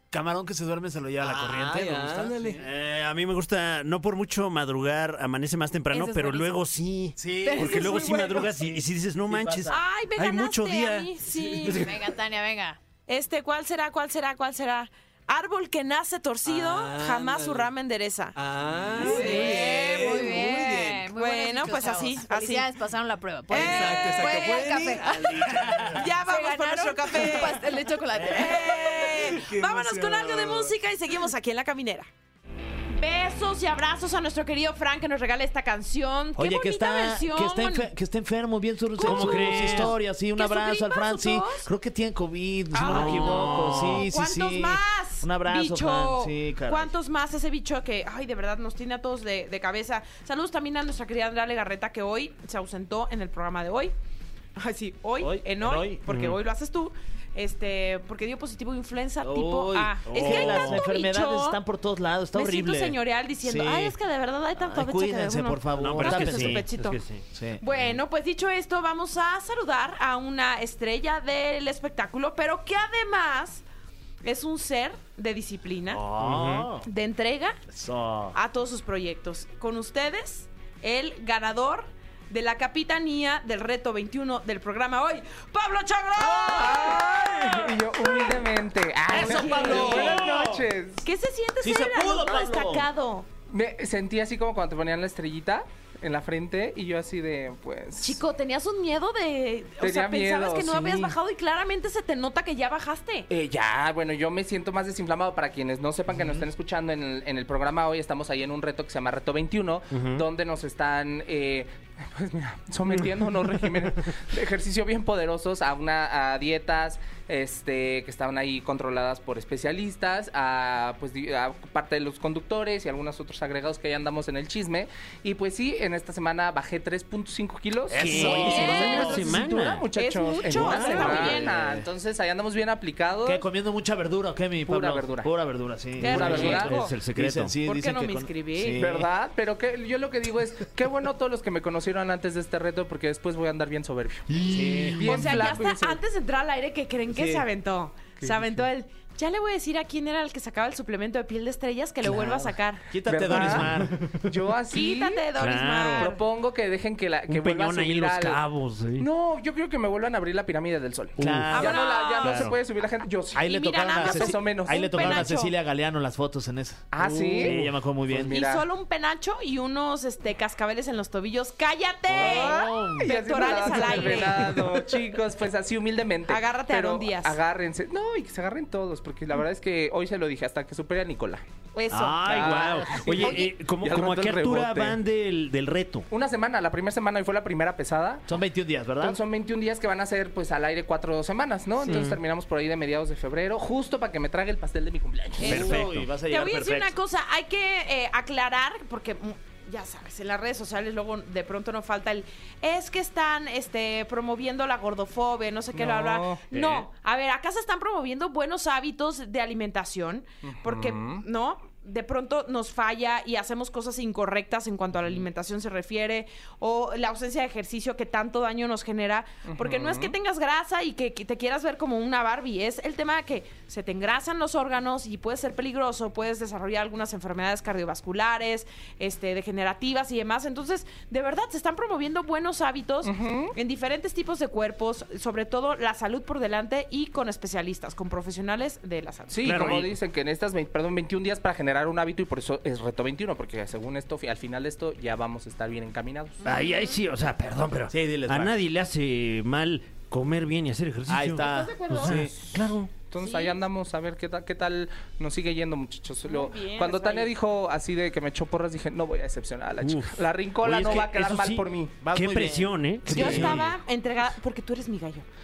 Camarón que se duerme se lo lleva a la corriente. Ay, me gusta. ándale. Eh, a mí me gusta, no por mucho madrugar, amanece más temprano, Ese es pero buenísimo. luego sí. Sí. Porque luego sí madrugas y, y sí dices, no manches. Ay, me Hay mucho ganaste día. a mí, sí. Venga, Tania, venga. Este, ¿cuál será? ¿Cuál será? ¿Cuál será? Árbol que nace torcido, Ah, jamás su ándale. rama endereza. Ah, Muy bien, muy bien. Muy buenos Eh, Bueno, dichos, pues chavos. así, Eh, así. Felicidades, pasaron la prueba. Pueden- Exacto, exacto. pueden ir al Pueden ir café. al dicho. Ya Se vamos por nuestro ganaron café. Un pastel de chocolate. ¡Eh! Qué Vámonos emoción. con algo de música y seguimos aquí en la caminera. Besos y abrazos a nuestro querido Frank que nos regala esta canción. Qué Oye, bonita que está, versión. que, está enfer- que está enfermo, bien su, ¿Cómo crees? historia, sí, un ¿Que su abrazo al gripa, Franci. sus dos? Creo que tiene COVID, si no Ay, me equivoco, sí, sí, sí. Ah. ¿Cuántos más? Un abrazo, bicho. Fran, sí, caray. ¿Cuántos más ese bicho que, ay, de verdad nos tiene a todos de, de cabeza? Saludos también a nuestra querida Andrea Legarreta que hoy se ausentó en el programa de hoy. Ay, sí, hoy, Hoy, en en hoy, hoy. porque Ujú. hoy lo haces tú. Este, porque dio positivo de influenza tipo Uy, oh, A. es que hay las tanto enfermedades bicho. están por todos lados, está me horrible. siento señorial diciendo, Sí. ay, es que de verdad hay tanto Ay, pecho que de cuídense, uno". por favor. No, pero Tápense es que su sí, pechito. es que sí. Sí. Bueno, pues dicho esto, vamos a saludar a una estrella del espectáculo, pero que además es un ser de disciplina, Oh, de entrega eso. a todos sus proyectos. Con ustedes, el ganador de la capitanía del reto 21 del programa hoy, Pablo Chagra. Y yo humildemente. Ay, ¡Eso, buenas- Pablo! Buenas Ah, noches. ¿Qué se siente Sí ser se el pudo, alumno Pablo. destacado? Me sentí así como cuando te ponían la estrellita en la frente y yo así de, pues. Chico, tenías un miedo de... o sea, pensabas Tenía miedo, que no sí. habías bajado y claramente se te nota que ya bajaste. Eh, ya, bueno, yo me siento más desinflamado para quienes no sepan que nos están escuchando en el, en el programa hoy. Estamos ahí en un reto que se llama Reto 21, donde nos están, eh, pues mira, sometiendo a unos regímenes de ejercicio bien poderosos a una a dietas este, que estaban ahí controladas por especialistas, a, pues, di- a parte de los conductores y algunos otros agregados que ya andamos en el chisme. Y pues sí, en esta semana bajé 3.5 kilos. Este. Eso. Oye, se nos En entra una la semana. cintura, muchachos. Es En mucho, una está muy bien. semana. Ah, Entonces ahí andamos bien aplicados. ¿Qué, comiendo mucha verdura o qué, mi Pura Pablo? verdura. Pura verdura, sí. Qué Pura Sí, verdura. Es el secreto. Dicen, sí, ¿Por qué dicen no que me con- inscribí? Sí. ¿Verdad? Pero que, yo lo que digo es, qué bueno todos los que me conocieron antes de este reto porque después voy a andar bien soberbio. Bien o sea, ya flaco y hasta soberbio. antes de entrar al aire que creen que Sí. se aventó. Sí, se sí, aventó sí. el. Ya le voy a decir a quién era el que sacaba el suplemento de piel de estrellas que lo vuelva a sacar. Quítate, ¿Verdad? Doris Mar. Yo así Quítate, Doris Claro. Mar. propongo que dejen que, la, que Un vuelva a peñón ahí en subir los al- cabos. sí. No, yo creo que me vuelvan a abrir la pirámide del sol. Claro. Ya, no, la- ya no Claro. se puede subir la gente. Yo sí. Ahí le Y mira, tocaron, nada a, más Ceci- más o menos. Ahí le Un tocaron a penacho. Cecilia Galeano las fotos en esa. Ah, ¿sí? Sí, ya me acuerdo muy bien. Pues Y mira. solo un penacho y unos este, cascabeles en los tobillos. ¡Cállate! Y así Pectorales me al la hacen aire. el venado, chicos, pues así humildemente. Agárrate a Aarón Díaz. Agárrense. No, y que se agarren todos, porque la verdad es que hoy se lo dije, hasta que supere a Nicola. Pues Eso. Ay, Ah, guau. sí. Oye, Oye, eh, ¿cómo, y al cómo a rato qué el altura rebote. van del, del reto? Una semana, la primera semana hoy fue la primera pesada. Son 21 días, ¿verdad? Entonces son 21 días que van a ser pues al aire cuatro semanas, ¿no? Entonces terminamos por ahí de mediados de febrero, justo para que me trague el pastel de mi cumpleaños. Perfecto. Y vas a Te llegar voy a decir perfecto. una cosa, hay que eh, aclarar, porque mm, ya sabes, en las redes sociales luego de pronto no falta el es que están este promoviendo la gordofobia, no sé qué No. lo habla. No, a ver, acá se están promoviendo buenos hábitos de alimentación, porque, ¿no? De pronto nos falla y hacemos cosas incorrectas en cuanto a la alimentación se refiere, o la ausencia de ejercicio que tanto daño nos genera, porque no es que tengas grasa y que, que te quieras ver como una Barbie, es el tema de que se te engrasan los órganos y puede ser peligroso, puedes desarrollar algunas enfermedades cardiovasculares, este, degenerativas y demás. Entonces, de verdad, se están promoviendo buenos hábitos en diferentes tipos de cuerpos, sobre todo la salud por delante y con especialistas, con profesionales de la salud. Sí, Claro, como y- dicen que en estas, vein- perdón, 21 días para generar un hábito y por eso es reto 21, porque según esto, fi- al final de esto ya vamos a estar bien encaminados. Ahí, ahí sí, o sea, perdón, pero Sí, diles, a va. nadie le hace mal comer bien y hacer ejercicio. Ahí está. O sea, Claro. Entonces ahí andamos a ver qué tal, qué tal nos sigue yendo, muchachos. Lo- bien, cuando les va a Tania ir. dijo así de que me echó porras, dije, no voy a decepcionar a la chica. Uf. La rincola Oye, es no que va a quedar eso mal sí, por mí. Vas Qué muy bien. presión, ¿eh? Qué Yo presión. estaba entregada, porque tú eres mi gallo.